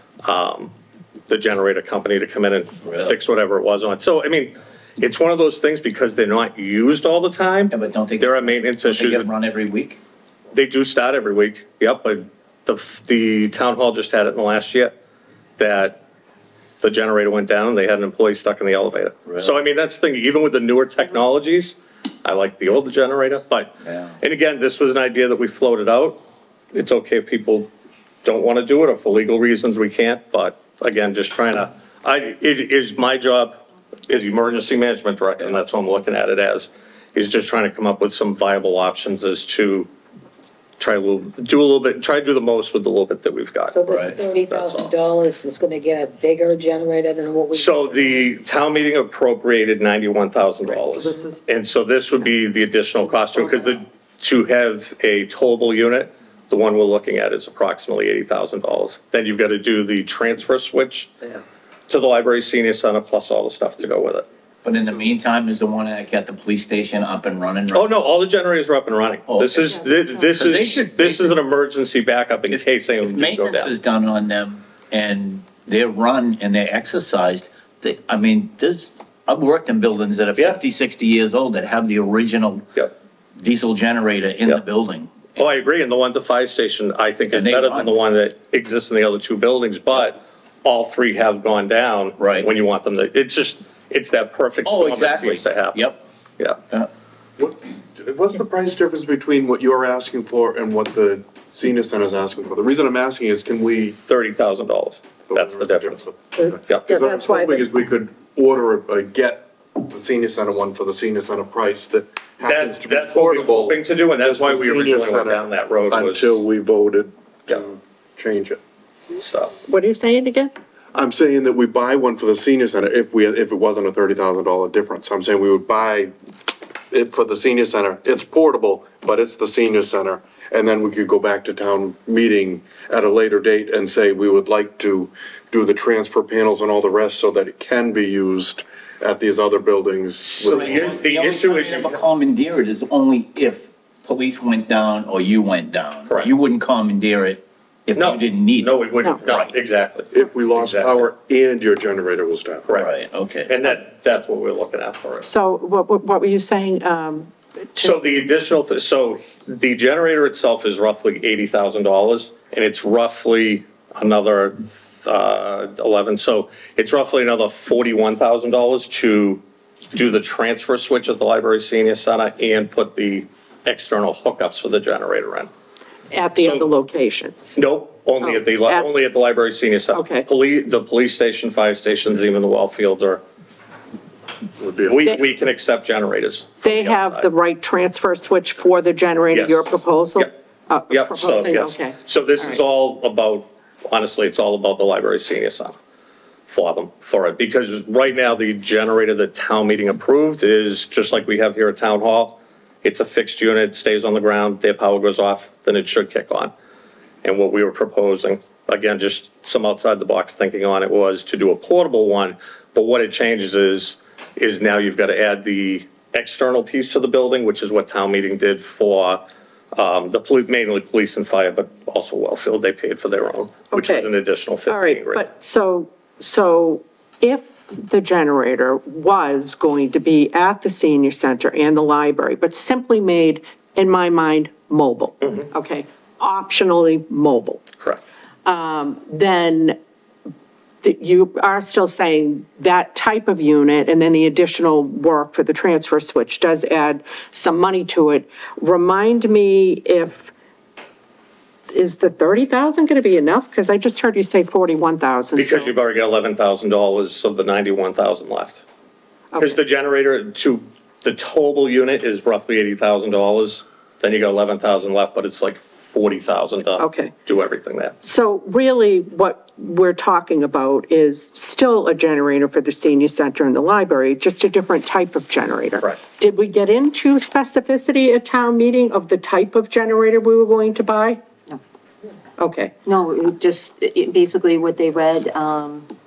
um, the generator company to come in and fix whatever it was on. So, I mean, it's one of those things because they're not used all the time. Yeah, but don't they- There are maintenance They issues. get run every week? They do start every week, yep, but the, the town hall just had it in the last year, that the generator went down, and they had an employee stuck in the elevator. So I mean, that's the thing, even with the newer technologies, I like the older generator, but, Yeah. and again, this was an idea that we floated out. It's okay if people don't want to do it, or for legal reasons we can't, but again, just trying to, I, it is my job, is emergency management director, and that's what I'm looking at it as, is just trying to come up with some viable options as to try a little, do a little bit, try to do the most with the little bit that we've got. So this Right. thirty thousand dollars is gonna get a bigger generator than what we. So the town meeting appropriated ninety-one thousand dollars. Right, so this is- And so this would be the additional cost to, because the, to have a towable unit, the one we're looking at is approximately eighty thousand dollars. Then you've got to do the transfer switch Yeah. to the library senior center, plus all the stuff to go with it. But in the meantime, is the one that got the police station up and running? right? Oh, no, all the generators are up and running. Oh, This okay. is, thi- this So they is, should- they this is an emergency backup in case they do go Maintenance is down. done on them and they're run and they're exercised. They, I mean, there's, I've worked in buildings that are Yeah. 50, 60 years old that have the original Yep. diesel generator in the Yep. building. Oh, I agree, and the one at the fire station, I think is And they better run. than the one that exists in the other two buildings, but all three have gone down. Right. When you want them to, it's just, it's that perfect Oh, storm that exactly. seems to happen. Yep. Yeah. Uh, What, what's the price difference between what you're asking for and what the senior center is asking for? The reason I'm asking is can we? Thirty thousand dollars, that's the difference. Yeah. Because what I'm that's why hoping the- is we could order, a- a get the senior center one for the senior center price that happens That's, to be that's what we're affordable hoping to do, and that's why we Senior originally went Center down that road Until was we voted Yeah. to change it. stuff. What are you saying again? I'm saying that we buy one for the senior center if we, if it wasn't a thirty thousand dollar difference. I'm saying we would buy it for the senior center. It's portable, but it's the senior center. And then we could go back to town meeting at a later date and say we would like to do the transfer panels and all the rest so that it can be used at these other buildings. So with- you- the only issue time is you you- ever commandeer it is only if police went down or you went down. Correct. You wouldn't commandeer it if No. you didn't need it. No, we wouldn't, No. no, exactly. If we lost Exactly. power and your generator was down. Right, okay. And that, that's what we're looking at for us. So what, what what were you saying? Um, So the additional, th- so the generator itself is roughly eighty thousand dollars, and it's roughly another, uh, eleven, so it's roughly another forty-one thousand dollars to do the transfer switch at the library senior center and put the external hookups for the generator in. at the So- other locations? Nope, only at the, li- Oh, at- only at the library senior center. Okay. Police, the police station, fire stations, even the well fields are, Would be a- we, we can accept generators. from They have outside. the right transfer switch for the generator, Yes. your proposal? Yep. Uh, Yep, so, proposing, yes. okay. So this is right. all about, honestly, it's all about the library senior center for them, for it. Because right now, the generator that town meeting approved is, just like we have here at town hall, it's a fixed unit, stays on the ground, their power goes off, then it should kick on. And what we were proposing, again, just some outside the box thinking on it, was to do a portable one. But what it changes is, is now you've got to add the external piece to the building, which is what town meeting did for um, the poli- mainly police and fire, but also Wellfield, they paid for their own, which was Okay. an additional fifteen All right, grand. but so, so if the generator was going to be at the senior center and the library, but simply made, in my mind, mobile, Mm-hmm. okay, optionally mobile, Correct. then that you are still saying that type of unit and then the additional work for the transfer switch does add some money to it. Remind me if, is the 30,000 going to be enough? Because I just heard you say 41,000. Because you've already got eleven thousand dollars of the ninety-one thousand left. Because the generator to, the towable unit is roughly eighty thousand dollars, then you got eleven thousand left, but it's like forty thousand to Okay. do everything there. So really, what we're talking about is still a generator for the senior center and the library, just a different type of generator. Correct. Did we get into specificity at town meeting of the type of generator we were going to buy? No. Okay. No, it just, it- basically what they read, um,